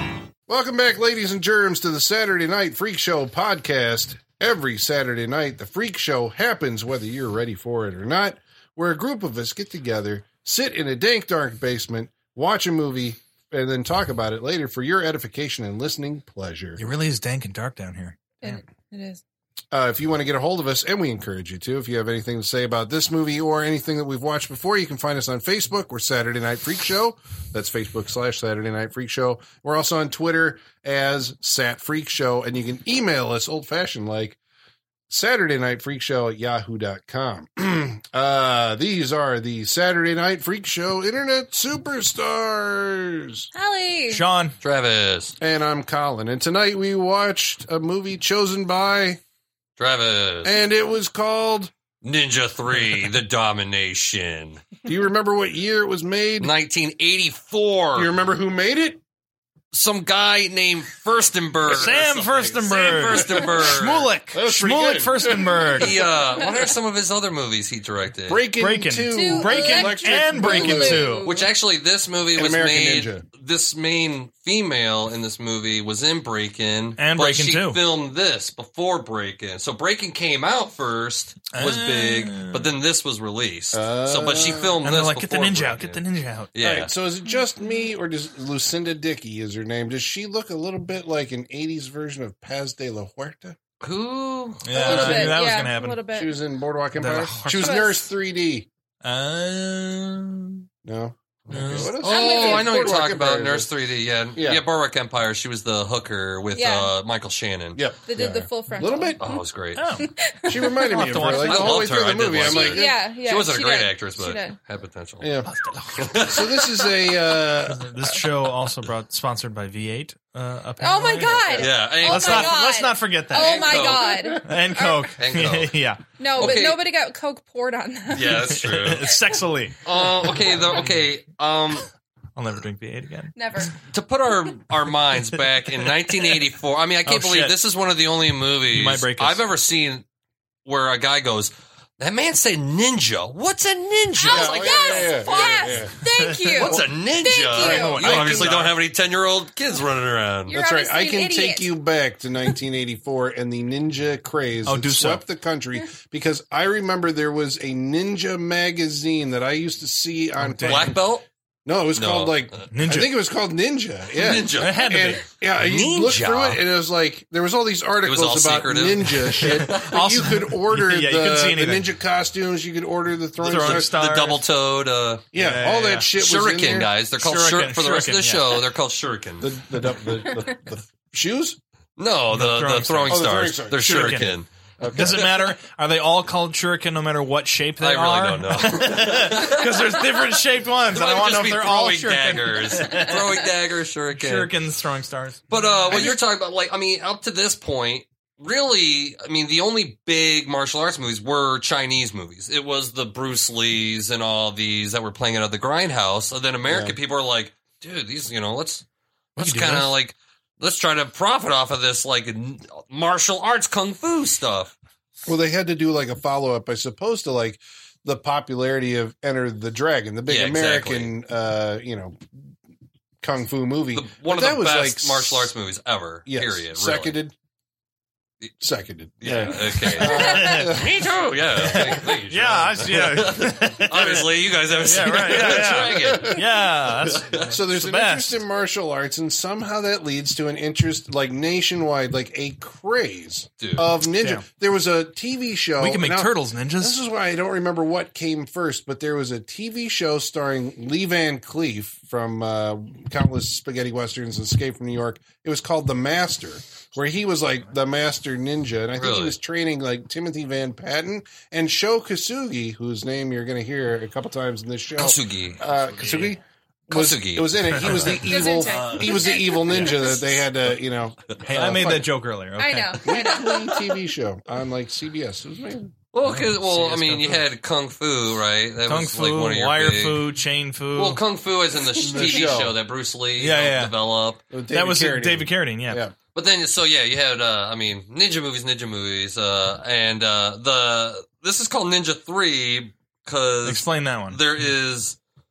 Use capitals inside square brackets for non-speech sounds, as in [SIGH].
[LAUGHS] Welcome back, ladies and germs, to the Saturday Night Freak Show podcast. Every Saturday night, the Freak Show happens whether you're ready for it or not, where a group of us get together, sit in a dank, dark basement, watch a movie, and then talk about it later for your edification and listening pleasure. It really is dank and dark down here. It, it is. Uh, if you want to get a hold of us, and we encourage you to, if you have anything to say about this movie or anything that we've watched before, you can find us on Facebook. We're Saturday Night Freak Show. That's Facebook slash Saturday Night Freak Show. We're also on Twitter as Sat Freak Show, and you can email us old fashioned like Saturday Night Freak Show at yahoo.com. [CLEARS THROAT] uh, these are the Saturday Night Freak Show Internet Superstars. Holly. Sean, Travis. And I'm Colin. And tonight we watched a movie chosen by, Travis. and it was called. [LAUGHS] Ninja 3, The Domination. Do you remember what year it was made? 1984. You remember who made it? Some guy named Furstenberg. Sam Or something. Furstenberg. Sam [LAUGHS] Furstenberg. Schmulik, That was pretty Schmulik good. [LAUGHS] Furstenberg, He, uh, what are some of his other movies he directed? Breaking, Breaking. Two, Two Breaking Electric and Breaking Boogaloo. Two. Which actually, this movie And was American made. Ninja. This main female in this movie was in Breakin, And but Breakin' she too. filmed this before Breakin. So Breakin came out first, was Ah. big, but then this was released. so, but she Ah. filmed And this. they're like, get the before ninja out, get the Breakin'." ninja out. Yeah. All right, so is it just me, or does Lucinda Dickey is her name? Does she look a little bit like an '80s version of Paz de la Huerta? Who? Yeah, A little I knew bit, that was going yeah, to A happen. little bit. She was in Boardwalk De la Empire. Huerta. She was Nurse 3D. Um, No. No. What else? Oh, I know what you're Boardwalk talking about. Empire. Nurse 3D. Yeah. Yeah. Yeah. Boardwalk Empire. She was the hooker with Yeah. uh, Michael Shannon. Yep. They did the full A frontal. little bit. Oh, it was great. oh, She [LAUGHS] reminded I'll have me of to her. watch Like that. the I whole way loved her. through the I did movie, like I'm like, her. Yeah, yeah. she wasn't a great did. actress, She but did. had potential. [LAUGHS] yeah. So this is a uh, [LAUGHS] this show also brought sponsored by V8. Uh, Oh apparently. my god. Yeah, I mean, Oh Let's my not God. let's not forget that. Oh And my Coke. god. [LAUGHS] And Coke. And [LAUGHS] Coke. yeah. No, but Okay. nobody got Coke poured on them. [LAUGHS] Yeah, that's true. [LAUGHS] Sexily. uh, okay, the, okay. Um, I'll never drink V8 again. [LAUGHS] Never. to put our our minds back in 1984. I mean, I can't Oh, believe shit. this is one of the only movies You might break us. I've ever seen where a guy goes, "That man said ninja. What's a ninja? Oh, Like, yes, yeah, yeah, yeah. yes. Thank you. What's a ninja? you. You obviously don't have any ten year old kids running around. You're That's right. I obviously can an idiot. take you back to 1984 and the ninja craze Oh, that do so. swept the country because I remember there was a ninja magazine that I used to see on Oh, damn. Uh, Black belt. No, it was No. called like Ninja. I think it was called Ninja. Yeah. Ninja. It had to And, be. yeah, you Ninja. looked through it, and it was like there was all these articles all about secretive. [LAUGHS] ninja shit. But Also- you could [LAUGHS] order Yeah, you the, couldn't see the anything. ninja costumes. You could order the throwing, Throwing star- star- the double toed uh, Yeah, Yeah, all yeah, that yeah. shit. was in shuriken there. guys. They're called Shuriken, shuriken, for the rest of the shuriken, show. They're called shuriken. The, the, the, the, the, the shoes. no, the, throwing the throwing stars. Oh, the throwing stars. They're stars. shuriken. Shuriken. Does it matter? Are they all called shuriken no matter what shape they I are? really don't know. [LAUGHS] Because there's different shaped ones, and I want to know if they're all throwing shuriken. [LAUGHS] [LAUGHS] daggers, throwing daggers, shuriken. Shurikens throwing stars. But uh, what you're talking about, like, I mean, up to this point, really, I mean, the only big martial arts movies were Chinese movies. It was the Bruce Lees and all these that were playing out of the grindhouse. And then American people are like, dude, these, you know, let's We let's can do kind this. of like let's try to profit off of this like n- martial arts kung fu stuff. Well, they had to do like a follow up, I suppose, to like the popularity of Enter the Dragon, the big Yeah, exactly. American, uh, you know, kung fu movie. The, one But of the best martial arts movies ever. Yes, period. Really. Seconded. Seconded. Yeah. [LAUGHS] Okay. Uh, [LAUGHS] Me too. Yeah. Thank- thank you, Yeah, I Sean. see. [LAUGHS] Yeah, Obviously, you guys Yeah, haven't seen right, right, yeah, yeah, [LAUGHS] Dragon. yeah. [LAUGHS] That's, so there's the an best. interest in martial arts, and somehow that leads to an interest, like nationwide, like a craze Dude. Uh, of ninja. Yeah. There was a TV show. we can make and I'll- turtles This ninjas. is why I don't remember what came first, but there was a TV show starring Lee Van Cleef from uh, countless spaghetti westerns and Escape from New York. It was called The Master, where he was like the master ninja, and I think he Really? was training like Timothy Van Patten and Sho Kasugi, whose name you're going to hear a couple times in this show. Kasugi. Uh, Kasugi. Was, Kasugi. It was in it. He was the evil. Gesundheit. he was the evil ninja that they had to, you know. Hey, I uh, made fuck that joke earlier. Okay. I know. I know. weekly TV show on like CBS. It was made Well, 'cause- Oh, well, I serious mean, kung you fu. had Kung Fu, right? That Kung was fu, like one of your wire big- fu, chain fu. Well, Kung Fu is [LAUGHS] in the, The TV show. show. that Bruce Lee Yeah, helped yeah. develop. that was it- David Carradine. Yeah. Yeah. But then, so yeah, you had, uh, I mean, ninja movies, ninja movies, uh, and uh, the this is called Ninja Three because Explain that one. there is